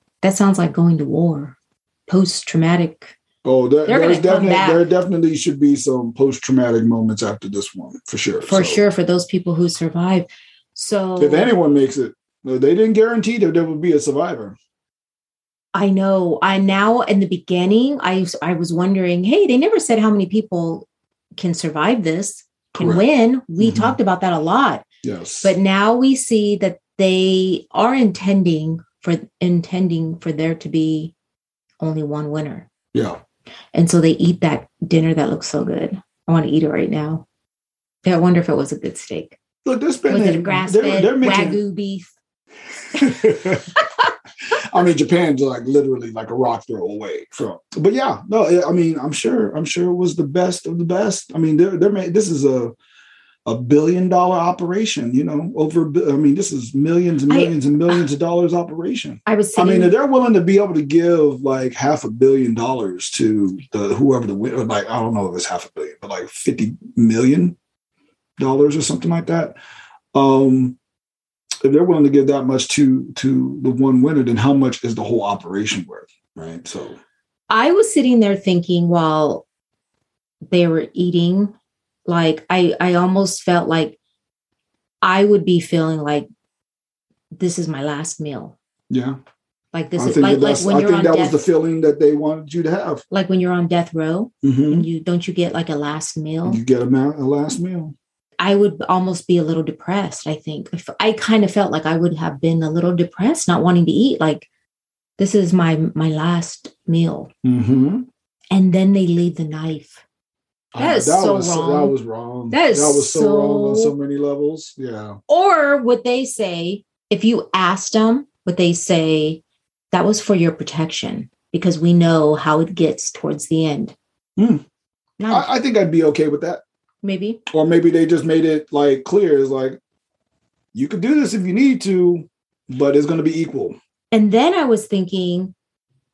that sounds like going to war post-traumatic Oh, there, They're there's gonna come definitely back. there definitely should be some post traumatic moments after this one for sure. for So, sure for those people who survive. So If anyone makes it, no, they didn't guarantee that there would be a survivor. I know I now in the beginning I I was wondering, hey, they never said how many people can survive this, can Correct. win. We Mhm. talked about that a lot, Yes, but now we see that they are intending for intending for there to be only one winner. yeah. And so they eat that dinner that looks so good. I want to eat it right now. I wonder if it was a good steak. Look, they're Was spending. it a grass they're, fed they're making. wagyu beef? I mean, Japan's like literally like a rock throw away from. But yeah, no, I- I mean, I'm sure, I'm sure it was the best of the best. I mean, they're they're ma- this is a a billion dollar operation. You know, over. a bi- I mean, this is millions and I- millions and millions of dollars operation. I was I sitting. mean, if they're willing to be able to give like half a billion dollars to the whoever the win, like I don't know if it's half a billion, but like fifty million dollars or something like that. Um, if they're willing to give that much to to the one winner, then how much is the whole operation worth? Right. So I was sitting there thinking while they were eating, like I I almost felt like I would be feeling like this is my last meal. yeah, Like I this think is like that like that's, when I you're on think that was death the feeling that they wanted you to have. like when you're on death row Mhm. and you don't you get like a last meal. You get a, ma- a last meal. I would almost be a little depressed, I think. If I kind of felt like I would have been a little depressed not wanting to eat like this is my my last meal. Mm-hmm. And then they leave the knife. That is so was, wrong. That was wrong. That is was so, wrong on so- so many levels. Yeah. Or would they say, if you asked them, would they say, that was for your protection because we know how it gets towards the end? Hmm. Not I, I think I'd be okay with that. maybe. Or maybe they just made it like clear is like you could do this if you need to, but it's going to be equal. And then I was thinking,